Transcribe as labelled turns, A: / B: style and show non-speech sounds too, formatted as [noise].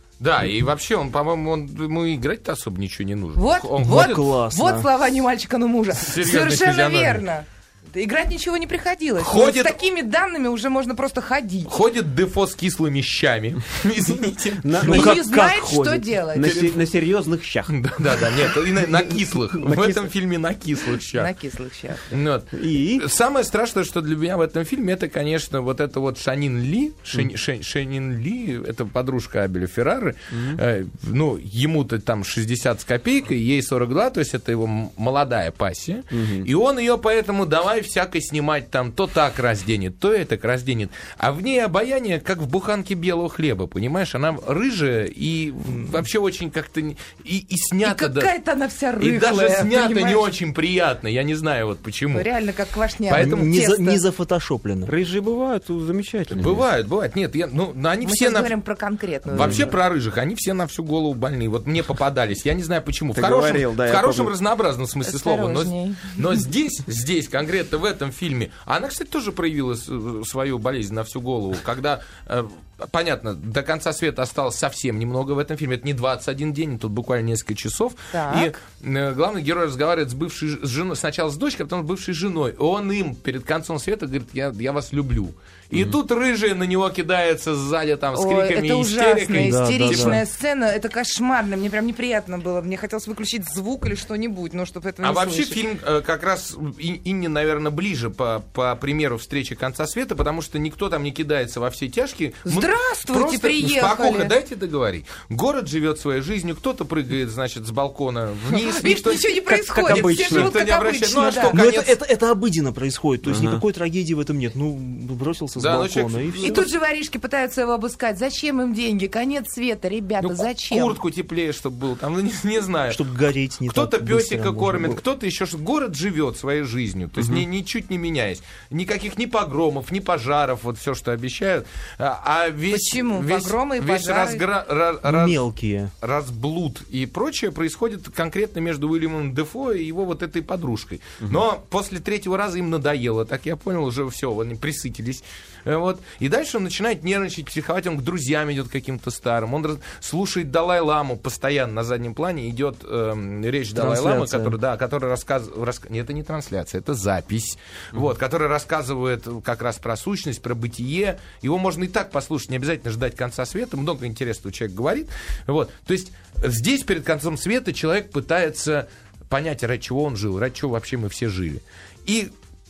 A: да, и вообще, он, по-моему, он, ему играть-то особо ничего не нужно.
B: Вот,
A: он
B: вот,
A: ходит-
C: классно.
B: вот слова не мальчика, но мужа.
A: серьезной
B: Совершенно
A: физиономией.
B: верно. Да Играть ничего не приходилось.
A: Ходит-
B: Вот С такими данными уже можно просто ходить.
A: Ходит Дефо с
B: [laughs]
A: кислыми щами. Извините.
D: На,
C: Ну,
B: и
C: как-
B: не
C: как
B: знает, что
C: ходит?
B: делать.
D: на се- на серьезных щах.
A: Да-да-да, нет, и на, на кислых. В этом фильме на кислых
B: На
A: щах.
B: кислых щах.
A: Ну, вот.
D: И
A: Самое страшное, что для меня в этом фильме, это, конечно, вот это вот Шанин Ли. Шен- Шен- Шанин Ли, это подружка Абеля Феррары. Э, ну, ему-то там 60 с копейкой, ей 42, то есть это его м- молодая пассия. И он ее поэтому давай всякой снимать там, то так разденет, то это разденет. А в ней обаяние, как в буханке белого хлеба, понимаешь? Она рыжая и вообще очень как-то... не- И, и
B: И
A: снята... да-
B: какая-то она вся рыхлая.
A: и даже снято не
B: понимаешь?
A: очень приятно. Я не знаю вот почему.
B: Ну, Реально, как квашня. Ну,
A: Поэтому
C: не, за,
B: Тесто.
C: не зафотошоплено.
D: рыжие бывают замечательно.
A: Бывает, бывает. Нет, я, ну, на- они
B: Мы
A: все
B: сейчас
A: на...
B: говорим про конкретную.
A: Вообще про рыжих, они все на всю голову больные. Вот мне попадались. Я не знаю почему.
D: Ты
A: в хорошем,
D: говорил, да,
A: в
D: я
A: хорошем
D: помню.
A: разнообразном смысле слова. Но,
B: Осторожней.
A: но здесь, здесь, конкретно в этом фильме, она, кстати, тоже проявила с- свою болезнь на всю голову, когда э, понятно, до конца света осталось совсем немного в этом фильме. Это не 21 день, тут буквально несколько часов.
B: Так.
A: И э, главный герой разговаривает с бывшей ж- с женой, сначала с дочкой, а потом с бывшей женой. Он им перед концом света говорит, я, я вас люблю. И тут рыжая на него кидается сзади там с
B: Ой,
A: криками
B: это
A: и
B: ужасная
A: истерикой.
C: Да, да,
B: истеричная сцена. Это кошмарно. Мне прям неприятно было. Мне хотелось выключить звук или что-нибудь, но чтобы этого
A: А
B: не
A: вообще
B: слышать.
A: фильм э, как раз И- Инне, наверное, ближе по, по примеру встречи конца света, потому что никто там не кидается во все тяжкие. М-
B: Здравствуйте,
A: просто-
B: приехали.
A: Спокойно, дайте договорить. Город живет своей жизнью, кто-то прыгает, значит, с балкона
B: [laughs]
A: вниз.
B: Видишь, ничего не происходит.
D: обычно.
B: Все живут
A: Никто
B: как
A: не обращает.
B: обычно,
A: Ну, а
B: да.
A: что,
C: Но это,
A: конец.
C: это, это обыденно происходит, то есть никакой трагедии в этом нет. Ну, бросился
A: Да, ну,
C: с балкона
A: человек-
C: и все.
B: И тут же воришки пытаются его обыскать. Зачем им деньги? Конец света, ребята,
A: Ну,
B: зачем?
A: Куртку теплее, чтобы был. Там, ну, не, не знаю.
C: чтобы гореть не
A: Кто-то
C: так быстро
A: песика
C: можно
A: кормит,
C: было.
A: кто-то еще что- город живет своей жизнью, то есть ни- ничуть не меняясь, никаких ни погромов, ни пожаров, вот все, что обещают, а, а весь
B: Почему?
A: весь,
B: Погромы и
A: весь
B: пожары?
A: разгра- ра- раз-
C: Мелкие.
A: разблуд и прочее происходит конкретно между Уильямом Дефо и его вот этой подружкой. Но после третьего раза им надоело, так я понял, уже все, они присытились. Э, Вот. И дальше он начинает нервничать, психовать, он к друзьям идет к каким-то старым, он раз- слушает Далай-Ламу постоянно на заднем плане, идет эм, речь Далай-Ламы,
C: Трансляция.
A: который, да, который рассказывает... Нет, это не трансляция, это запись, вот, которая рассказывает как раз про сущность, про бытие. Его можно и так послушать, не обязательно ждать конца света, много интересного человек говорит. Вот. То есть здесь перед концом света человек пытается понять, ради чего он жил, ради чего вообще мы все жили. И